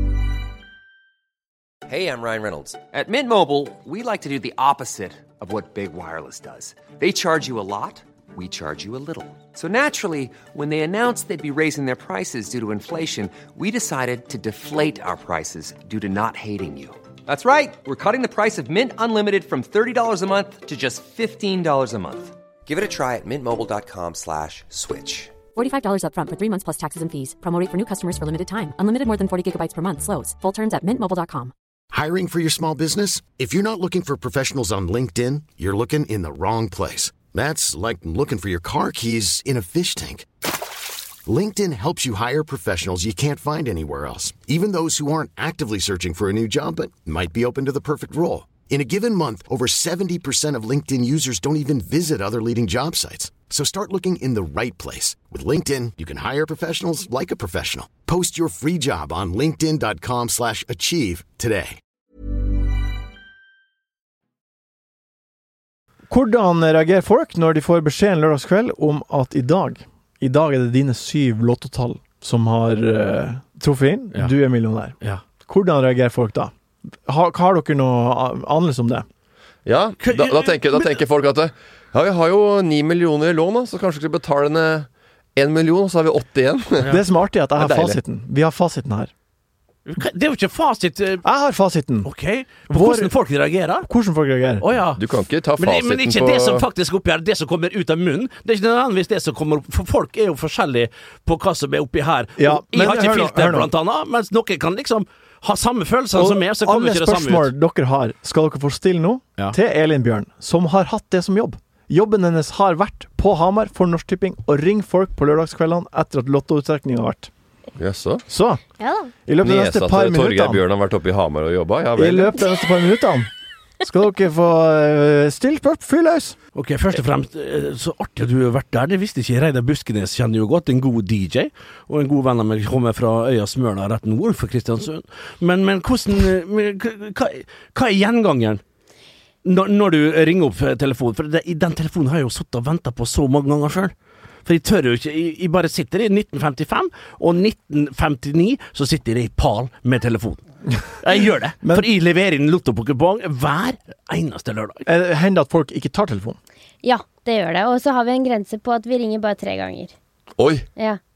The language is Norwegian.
Hey, I'm Ryan Reynolds. At Mint Mobile, we like to do the opposite of what Big Wireless does. They charge you a lot, we charge you a little. So naturally, when they announced they'd be raising their prices due to inflation, we decided to deflate our prices due to not hating you. That's right. We're cutting the price of Mint Unlimited from $30 a month to just $15 a month. Give it a try at mintmobile.com slash switch. $45 upfront for three months plus taxes and fees. Promo rate for new customers for limited time. Unlimited more than 40 gigabytes per month. Slows. Full terms at mintmobile.com. Hiring for your small business? If you're not looking for professionals on LinkedIn, you're looking in the wrong place. That's like looking for your car keys in a fish tank. LinkedIn helps you hire professionals you can't find anywhere else, even those who aren't actively searching for a new job but might be open to the perfect role. In a given month, over 70% of LinkedIn users don't even visit other leading job sites. So start looking in the right place. With LinkedIn, you can hire professionals like a professional. Post your free job on linkedin.com/achieve slash achieve today. Hvordan reagerer folk når de får beskjed en lørdagskveld om at i dag I dag er det dine syv lottotall som har eh, truffet inn? Ja. Du er millionær. Ja. Hvordan reagerer folk da? Har, har dere noe a- anelse om det? Ja, da, da, tenker, da tenker folk at Ja, vi har jo ni millioner i lån, da, så kanskje vi skal betale ned én million, så har vi 80 igjen. Det som er artig, er at jeg Det har er deilig. fasiten. Vi har fasiten her. Det er jo ikke fasit. eh, Jeg har fasiten! OK? På Vår- hvordan folk reagerer? Hvordan folk reagerer. Å ja. Du kan ikke ta Men, det- fasiten men det er ikke på det som faktisk oppgjør det som kommer ut av munnen. Det er ikke nødvendigvis det som kommer opp, For folk er jo forskjellige på hva som er oppi her. Ja, Og jeg men har ikke hør nå, hør filter, nå. blant annet, mens noen kan liksom ha samme følelser som meg, så kommer alle ikke det samme spørsmål ut. dere har, skal dere få stille nå Ja. til Elin Bjørn, som har hatt det som jobb. Jobben hennes har vært på Hamar for Norsk Tipping og ringe folk på lørdagskveldene etter at lottouttrekninga har vært. Jaså? Så Ja da. i løpet av de Niesa neste til altså, par Torgeir minuttene Bjørn har vært oppe i Hamar og jobba? Ja I vel. løpet av de neste par minuttene skal dere få uh, stille spørsmål. Fyr løs! Ok, Først og fremst, eh, så artig at du har vært der. Det visste ikke jeg. Reidar Buskenes kjenner jo godt. En god DJ. Og en god venn av meg kommer fra øya Smøla, rett nord for Kristiansund. Men, men hvordan eh, men, k- hva, hva er gjengangeren? Når, når du ringer opp eh, telefonen For det, i den telefonen har jeg jo sittet og venta på så mange ganger sjøl. For jeg tør jo ikke jeg, jeg bare sitter i 1955, og 1959 så sitter jeg i pal med telefonen. Jeg gjør det. Men- for jeg leverer inn lotto på kupong hver eneste lørdag. Eh, det Hender det at folk ikke tar telefonen? Ja, det gjør det. Og så har vi en grense på at vi ringer bare tre ganger. Oi! Ja.